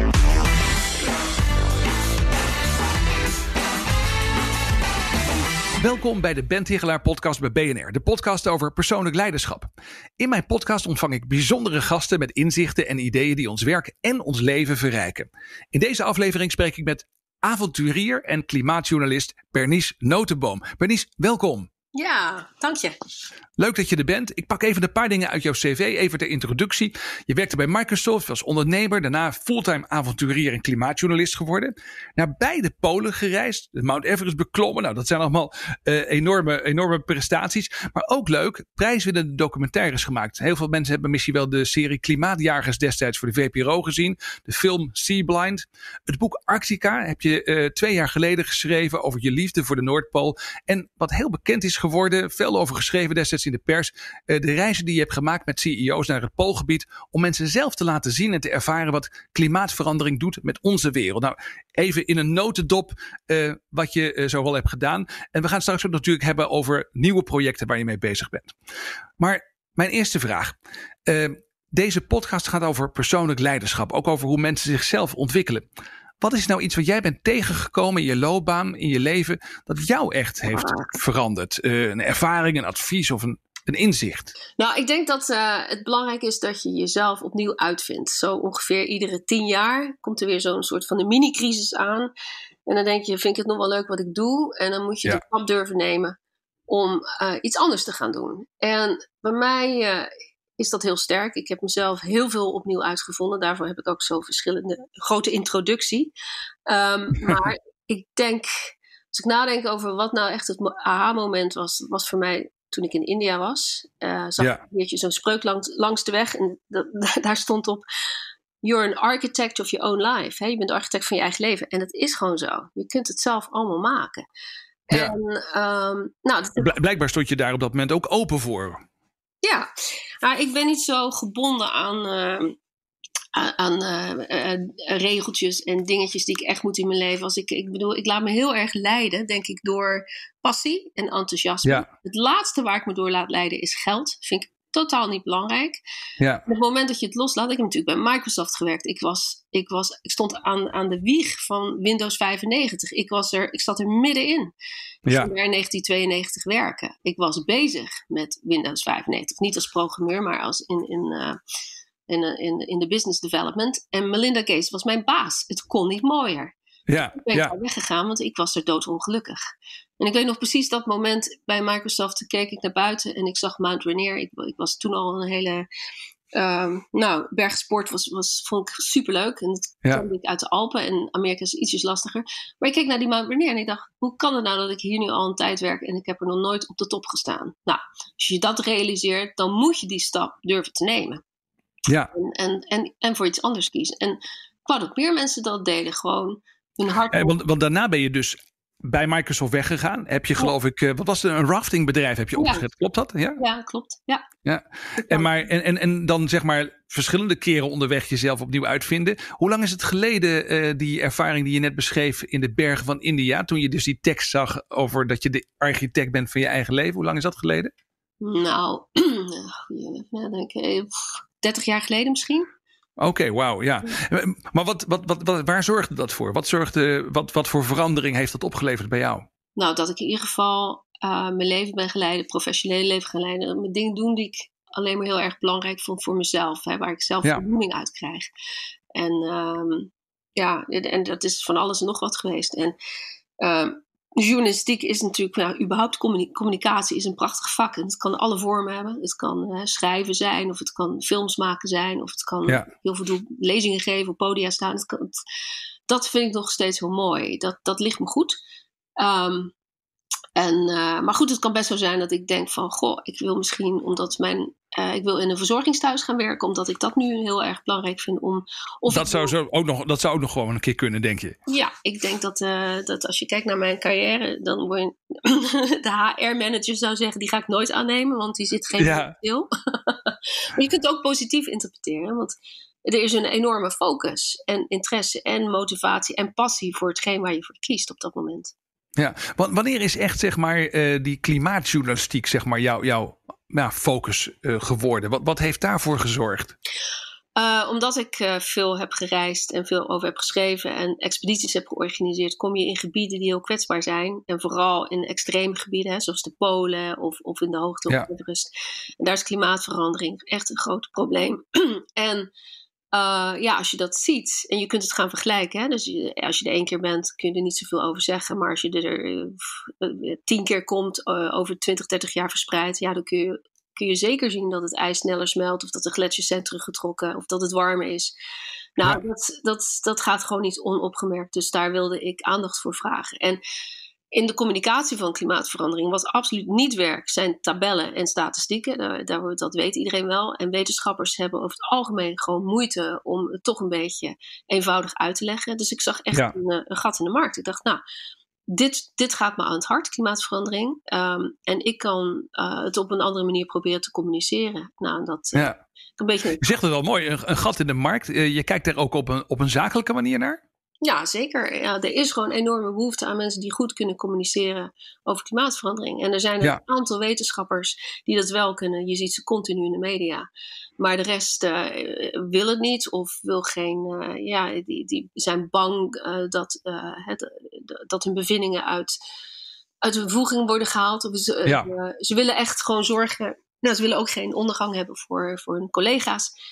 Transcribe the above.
Welkom bij de Ben Tichelaar podcast bij BNR, de podcast over persoonlijk leiderschap. In mijn podcast ontvang ik bijzondere gasten met inzichten en ideeën die ons werk en ons leven verrijken. In deze aflevering spreek ik met avonturier en klimaatjournalist Bernice Notenboom. Bernice, welkom. Ja, dank je. Leuk dat je er bent. Ik pak even een paar dingen uit jouw cv, even ter introductie. Je werkte bij Microsoft als ondernemer, daarna fulltime avonturier en klimaatjournalist geworden. Naar beide polen gereisd, de Mount Everest beklommen. Nou, dat zijn allemaal uh, enorme, enorme prestaties. Maar ook leuk, prijswinnende documentaires gemaakt. Heel veel mensen hebben misschien wel de serie Klimaatjagers destijds voor de VPRO gezien. De film Sea Blind. Het boek Arctica heb je uh, twee jaar geleden geschreven over je liefde voor de Noordpool. En wat heel bekend is geworden, veel over geschreven destijds in de pers. Uh, de reizen die je hebt gemaakt met CEO's naar het Poolgebied. Om mensen zelf te laten zien en te ervaren wat klimaatverandering doet met onze wereld. Nou, even in een notendop uh, wat je uh, zo wel hebt gedaan. En we gaan straks ook natuurlijk hebben over nieuwe projecten waar je mee bezig bent. Maar mijn eerste vraag. deze podcast gaat over persoonlijk leiderschap. Ook over hoe mensen zichzelf ontwikkelen. Wat is nou iets wat jij bent tegengekomen in je loopbaan, in je leven, dat jou echt heeft veranderd? Uh, een ervaring, een advies of een, een inzicht? Nou, ik denk dat uh, het belangrijk is dat je jezelf opnieuw uitvindt. Zo ongeveer iedere tien jaar komt er weer zo'n soort van een mini-crisis aan. En dan denk je, vind ik het nog wel leuk wat ik doe? En dan moet je ja. de stap durven nemen om uh, iets anders te gaan doen. En bij mij is dat heel sterk. Ik heb mezelf heel veel opnieuw uitgevonden. Daarvoor heb ik ook zo verschillende grote introductie. Um, maar ik denk, als ik nadenk over wat nou echt het aha-moment was, was voor mij toen ik in India was. Uh, zag ja. ik zo'n spreuk langs, langs de weg en daar stond op. You're an architect of your own life. He, je bent de architect van je eigen leven. En dat is gewoon zo. Je kunt het zelf allemaal maken. Ja. En, um, nou, dat... Blijkbaar stond je daar op dat moment ook open voor. Ja, nou, ik ben niet zo gebonden aan, uh, aan uh, uh, regeltjes en dingetjes die ik echt moet in mijn leven. Als ik, ik bedoel, ik laat me heel erg leiden, denk ik, door passie en enthousiasme. Ja. Het laatste waar ik me door laat leiden is geld. Vind ik totaal niet belangrijk. Ja. Op het moment dat je het loslaat, ik heb natuurlijk bij Microsoft gewerkt. Ik, was, ik, was, ik stond aan, aan de wieg van Windows 95. Ik, was er, ik zat er middenin. Ik ja. in 1992 werken. Ik was bezig met Windows 95. Niet als programmeur, maar als in, in, uh, in, in, in de business development. En Melinda Gates was mijn baas. Het kon niet mooier. Ja, ik ben ja. daar weggegaan, want ik was er doodongelukkig. En ik weet nog precies dat moment bij Microsoft. Keek ik naar buiten en ik zag Mount Rainier. Ik, ik was toen al een hele. Um, nou, bergsport was, was, vond ik superleuk. En dat Ja. kwam ik uit de Alpen. En Amerika is ietsjes lastiger. Maar ik keek naar die Mount Rainier en ik dacht: hoe kan het nou dat ik hier nu al een tijd werk en ik heb er nog nooit op de top gestaan? Nou, als je dat realiseert, dan moet je die stap durven te nemen. Ja. En, en, en, en voor iets anders kiezen. En ik wou dat meer mensen dat deden. Gewoon hun hart. Eh, want, want daarna ben je dus bij Microsoft weggegaan. Heb je geloof ik, uh, wat was het, een raftingbedrijf heb je Ja. opgezet. Klopt dat? Ja. Ja, klopt. Ja. ja. En, maar, en, en, en dan zeg maar verschillende keren onderweg jezelf opnieuw uitvinden. Hoe lang is het geleden uh, die ervaring die je net beschreef in de bergen van India? Toen je dus die tekst zag over dat je de architect bent van je eigen leven. Hoe lang is dat geleden? Nou, ja, denk ik, 30 jaar geleden misschien. Oké, okay, wauw, ja. Maar wat, wat, wat, wat, waar zorgde dat voor? Wat, zorgde, wat, wat voor verandering heeft dat opgeleverd bij jou? Nou, dat ik in ieder geval uh, mijn leven ben geleiden, professionele leven gaan leiden. Met dingen doen die ik alleen maar heel erg belangrijk vond voor mezelf. Hè, waar ik zelf Ja. voldoening uit krijg. En um, ja, en dat is van alles en nog wat geweest. En um, journalistiek is natuurlijk, nou, überhaupt communi- communicatie is een prachtig vak. En het kan alle vormen hebben. Het kan uh, schrijven zijn, of het kan films maken zijn, of het kan Ja. heel veel doen, lezingen geven, op podia staan. Het kan, het- dat vind ik nog steeds heel mooi. Dat, dat ligt me goed. Um, En, maar goed, het kan best zo zijn dat ik denk van, goh, ik wil misschien omdat mijn uh, ik wil in een verzorgingstehuis gaan werken, omdat ik dat nu heel erg belangrijk vind om. Of dat, zou zo ook nog, dat zou ook nog gewoon een keer kunnen, denk je? Ja, ik denk dat, uh, dat als je kijkt naar mijn carrière, dan word je. de HR-manager zou zeggen: die ga ik nooit aannemen, want die zit geen ja. stil. maar je kunt het ook positief interpreteren, want er is een enorme focus en interesse en motivatie en passie voor hetgeen waar je voor kiest op dat moment. Ja, wanneer is echt zeg maar uh, die klimaatjournalistiek zeg maar jouw jou, nou, focus uh, geworden? Wat, wat heeft daarvoor gezorgd? Uh, omdat ik veel heb gereisd en veel over heb geschreven en expedities heb georganiseerd, kom je in gebieden die heel kwetsbaar zijn. En vooral in extreme gebieden, hè, zoals de Polen of, of in de hoogte op ja. En daar is klimaatverandering echt een groot probleem. en uh, ja, als je dat ziet en je kunt het gaan vergelijken. Hè? Dus je, als je er één keer bent, kun je er niet zoveel over zeggen. Maar als je er uh, tien keer komt, uh, over 20, 30 jaar verspreid, ja, dan kun je, kun je zeker zien dat het ijs sneller smelt. Of dat de gletsjers zijn teruggetrokken. Of dat het warmer is. Nou, ja. dat, dat, dat gaat gewoon niet onopgemerkt. Dus daar wilde ik aandacht voor vragen. En in de communicatie van klimaatverandering, wat absoluut niet werkt, zijn tabellen en statistieken. Daar, daar, dat weet iedereen wel. En wetenschappers hebben over het algemeen gewoon moeite om het toch een beetje eenvoudig uit te leggen. Dus ik zag echt een, eh, een, gat in de markt. Ik dacht, nou, dit, dit gaat me aan het hart, klimaatverandering. Um, en ik kan uh, het op een andere manier proberen te communiceren. Nou, dat uh, ja. een beetje. Je zegt het wel mooi, een, een gat in de markt. je kijkt er ook op een, op een zakelijke manier naar? Ja, zeker. Ja, er is gewoon enorme behoefte aan mensen die goed kunnen communiceren over klimaatverandering. En er zijn een aantal wetenschappers die dat wel kunnen. Je ziet ze continu in de media. Maar de rest uh, wil het niet of wil geen. Uh, ja, die, die zijn bang uh, dat, het, dat hun bevindingen uit, uit de bevoeging worden gehaald. Of ze, ja. ze willen echt gewoon zorgen. Nou, ze willen ook geen ondergang hebben voor, voor hun collega's.